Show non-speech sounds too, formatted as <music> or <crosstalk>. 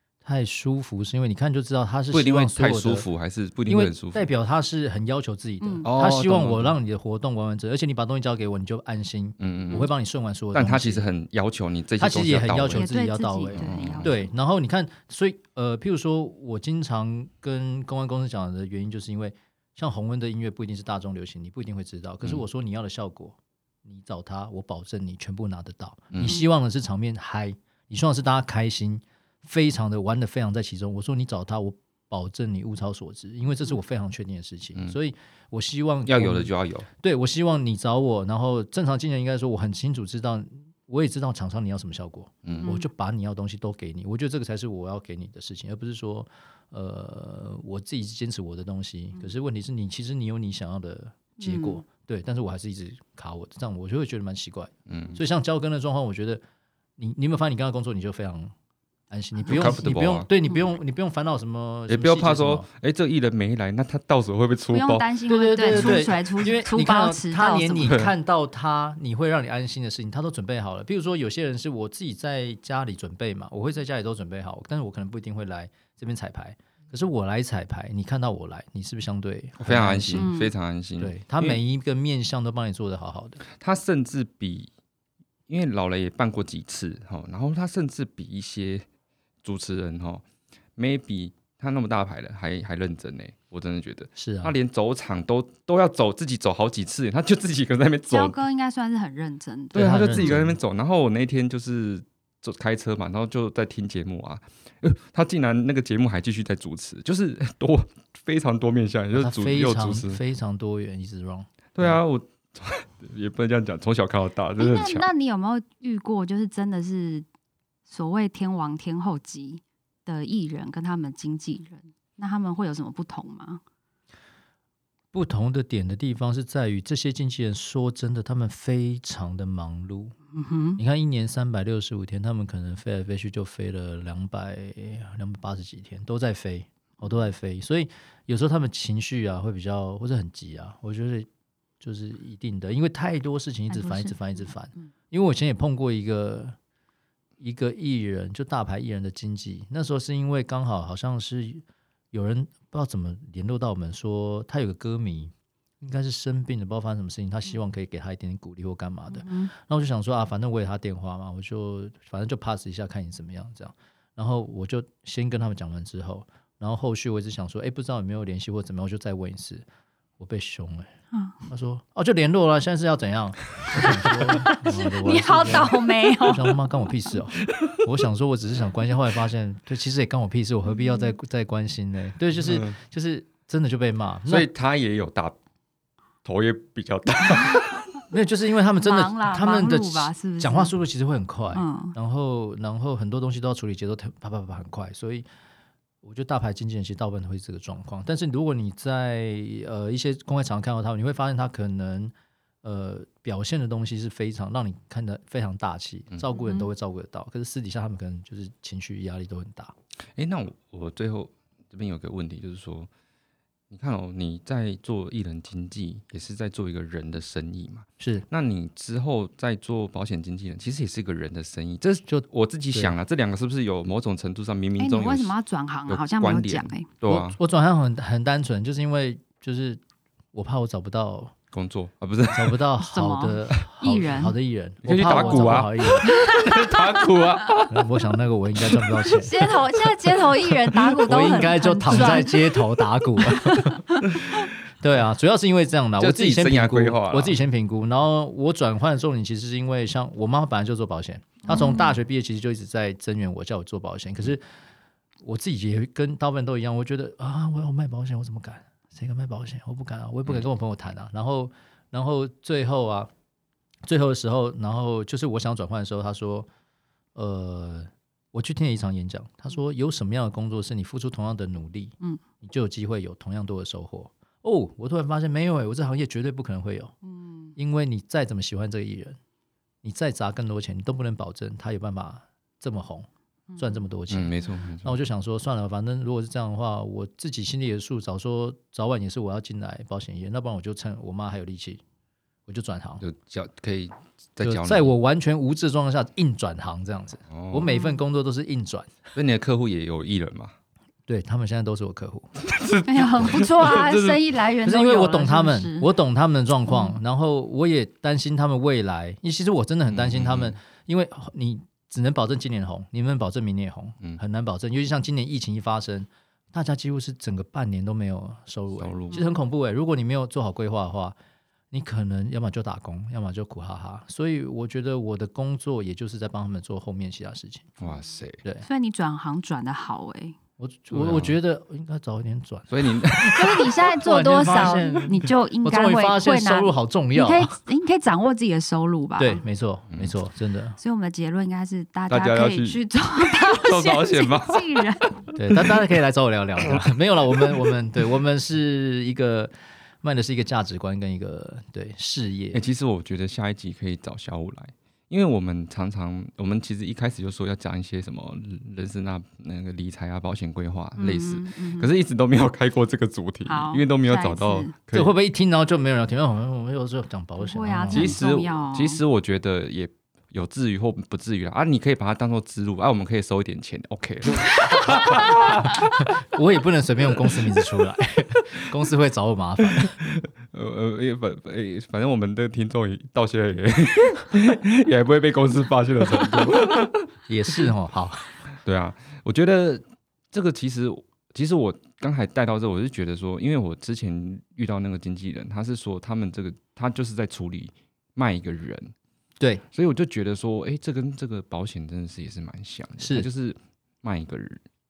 太舒服，是因为你看就知道他是不一定希会望所太有的舒服，还是不一定因会为很舒服。代表他是很要求自己的，嗯哦他希望懂懂我懂让你的活动完完整，而且你把东西交给我，你就安心，嗯嗯我嗯，会帮你顺完所有东但西。他其实很要求你这些他其实东西也要很到要位求也自己对要到位自己嗯对，要对，然后你看，所以呃，譬如说我经常跟公安公司讲的原因，就是因为像洪恩的音乐不一定是大众流行，你不一定会知道，可是嗯我说你要的效果，你找他，我保证你全部拿得到。嗯你希望的是场面嗨，你希望是大家开心，非常的玩的非常在其中。我说你找他，我保证你物超所值，因为这是我非常确定的事情，嗯所以我希望要我有们的就要有，对我希望你找我，然后正常经纪人应该说我很清楚知道，我也知道厂商你要什么效果，嗯我就把你要的东西都给你。我觉得这个才是我要给你的事情，而不是说呃我自己坚持我的东西。可是问题是你其实你有你想要的结果，嗯对，但是我还是一直卡我，这样我就会觉得蛮奇怪。嗯，所以像交根的状况，我觉得你你有没有发现你跟他工作你就非常。安心，你不用，很 comfortable 你不用啊，对你不用，你不用烦恼什么，什也么不要细怕节什么说，哎，这艺人没来，那他到时候会不会出不用包？担心对对会对出对水出因为出你看包到迟他到连什你么的。看到他，你会让你安心的事情，他都准备好了。比如说，有些人是我自己在家里准备嘛，我会在家里都准备好，但是我可能不一定会来这边彩排。可是我来彩排，你看到我来，你是不是相对非常安很心，嗯非常安心。对他因为每一个面相都帮你做的好好的，他甚至比因为老雷也办过几次哈、哦，然后他甚至比一些主持人哈、哦、，maybe 他那么大牌了，还还认真呢，我真的觉得。是啊他，连走场都都要走，自己走好几次，他就自己一个人在那边焦走，哥应该算是很认真的，<laughs> 对，对他他就很自己一个人在认那边走。然后我那天就是就开车嘛，然后就在听节目啊，呃，他竟然那个节目还继续在主持，就是 <laughs> 多非常多面向，也就是啊他主非又主常持，非嗯常多元，一直 run。对啊，我 <laughs> 也不能这样讲，从小看到大，真的很诶哎那强。那你有没有遇过，就是真的是所谓天王天后级的艺人跟他们经纪人，那他们会有什么不同吗？不同的点的地方是在于，这些经纪人说真的，他们非常的忙碌。嗯哼，你看，一年三百六十五天，他们可能飞来飞去就飞了两百两百八十几天，都在飞，哦，都在飞。所以有时候他们情绪啊会比较或者很急啊，我觉得就是一定的，因为太多事情一直烦，一直烦，一直烦。嗯因为我以前也碰过一个一个艺人，就大牌艺人的经纪，那时候是因为刚好好像是有人不知道怎么联络到我们说，他有个歌迷应该是生病了，不知道发生什么事情，他希望可以给他一点点鼓励或干嘛的。嗯那我就想说啊，反正我有他电话嘛，我就反正就 pass 一下，看你怎么样这样。然后我就先跟他们讲完之后，然后后续我一直想说，哎，不知道有没有联系或怎么样，我就再问一次。我被凶了、嗯他说哦，就联络了，现在是要怎样？我想说妈的我你还是好这样倒霉哦 <laughs> 我，想说妈干我屁事哦！我想说，我只是想关心，后来发现，对，其实也干我屁事，我何必要嗯再再关心呢？对，就是、嗯就是真的就被骂，所那以他也有大头，也比较大。 <laughs> 没有，就是因为他们真的忙啦，他们的忙碌吧，是不是？讲话速度其实会很快， <laughs> 嗯，然后然后很多东西都要处理节奏，啪啪啪啪很快，所以我觉得大牌经纪人其实大部分会是这个状况。但是如果你在呃一些公开场合看到他们，你会发现他可能呃表现的东西是非常让你看得非常大气，照顾人都会照顾得到，可是私底下他们可能就是情绪压力都很大。哎，那我我最后这边有个问题，就是说，你看哦，你在做艺人经纪，也是在做一个人的生意嘛。是那你之后在做保险经纪人，其实也是一个人的生意。这是就我自己想了，啊这两个是不是有某种程度上冥哎、冥你中有为什么要转行啊？有好像没有关联讲哎、 <laughs> 对啊我？我转行很很单纯，就是因为就是我怕我找不到工作啊， <laughs> 不是找不到 <laughs> 什么好的好艺人好的艺人，你可以去我怕打我鼓找不啊到好艺人， <laughs> 打鼓啊，我想那个我应该赚不到钱。街头现在街头艺人打鼓 <laughs> 都我很应该就躺在 <laughs> 很赚街头打鼓。 <laughs> 对啊，主要是因为这样的，就我自己先自己生评涯估规划啦，我自己先评估。然后我转换的重点其实是因为，像我妈本来就做保险，她从大学毕业其实就一直在增援我，叫我做保嗯险。可是我自己也跟大部分都一样，我觉得啊，我要卖保险，我怎么敢？谁敢卖保险？我不敢啊，我也不敢跟我朋友谈啊。嗯然后，然后最后啊，最后的时候，然后就是我想转换的时候，他说，呃，我去听了一场演讲，他嗯说有什么样的工作是你付出同样的努力，嗯，你就有机会有同样多的收获。哦，我突然发现没有诶、我这行业绝对不可能会有，嗯因为你再怎么喜欢这个艺人，你再砸更多钱，你都不能保证他有办法这么红，赚这么多钱。嗯，没错没那错，我就想说，算了，反正如果是这样的话，我自己心里有数，早说早晚也是我要进来保险业，那不然我就趁我妈还有力气，我就转行，就教可以再就教你。在我完全无知的状况下硬转行这样子。哦，我每份工作都是硬转，所以你的客户也有艺人嘛？对他们现在都是我客户，哎呀，很不错啊，这是生意来源可是都因为有我了懂他们是不，嗯是我懂他们的状况，然后我也担心他们未来，因为其实我真的很担心他们，因为你只能保证今年红，你不能保证明年红嗯，很难保证，尤其像今年疫情一发生。大家几乎是整个半年都没有收入、欸收入其实很恐怖哎、如果你没有做好规划的话，你可能要么就打工，要么就苦哈哈。所以我觉得我的工作也就是在帮他们做后面其他事情。哇塞！对所以你转行转的好哎、我，对啊我我觉得我应该早一点转。所以你就是你现在做多少突然间发，现你就应我该终于会发现会拿收入好重你要、可啊。以，你可以掌握自己的收入吧。对，，没错，没错，真的。所以我们的结论应该是，大大家要可以去去做 <laughs> 做保险吗？经纪人。 <laughs> 对，大大家可以来找我聊聊。 <laughs> 没有了，我们我们对我们是一个卖的是一个价值观跟一个对事哎、业。其实我觉得下一集可以找小五来，因为我们常常，我们其实一开始就说要讲一些什么人生啊、那个理财啊、保险规划 <laughs> 类似，嗯哼，可是是一直都没有开过这个主题好，因为都没有下找到一次这可以会不会一听然后就没有人要听？我们我们又是讲保险不会啊哦这其样实很重要哦其实我觉得也有至于或不至于啦啊，你可以把它当做之路啊，我们可以收一点钱，OK， <laughs> 我也不能随便用公司名字出来，公司会找我麻烦。 <laughs> 呃呃，也反诶，反正我们的听众也到现在也也 <laughs> 还不会被公司发现的程度。也是哦，好，对啊，我觉得这个其实其实我刚才带到这，我是觉得说，因为我之前遇到那个经纪人，他是说他们这个他就是在处理卖一个人，对，所以我就觉得说，诶，这跟这个保险真的是也是蛮像的，是它就是卖一个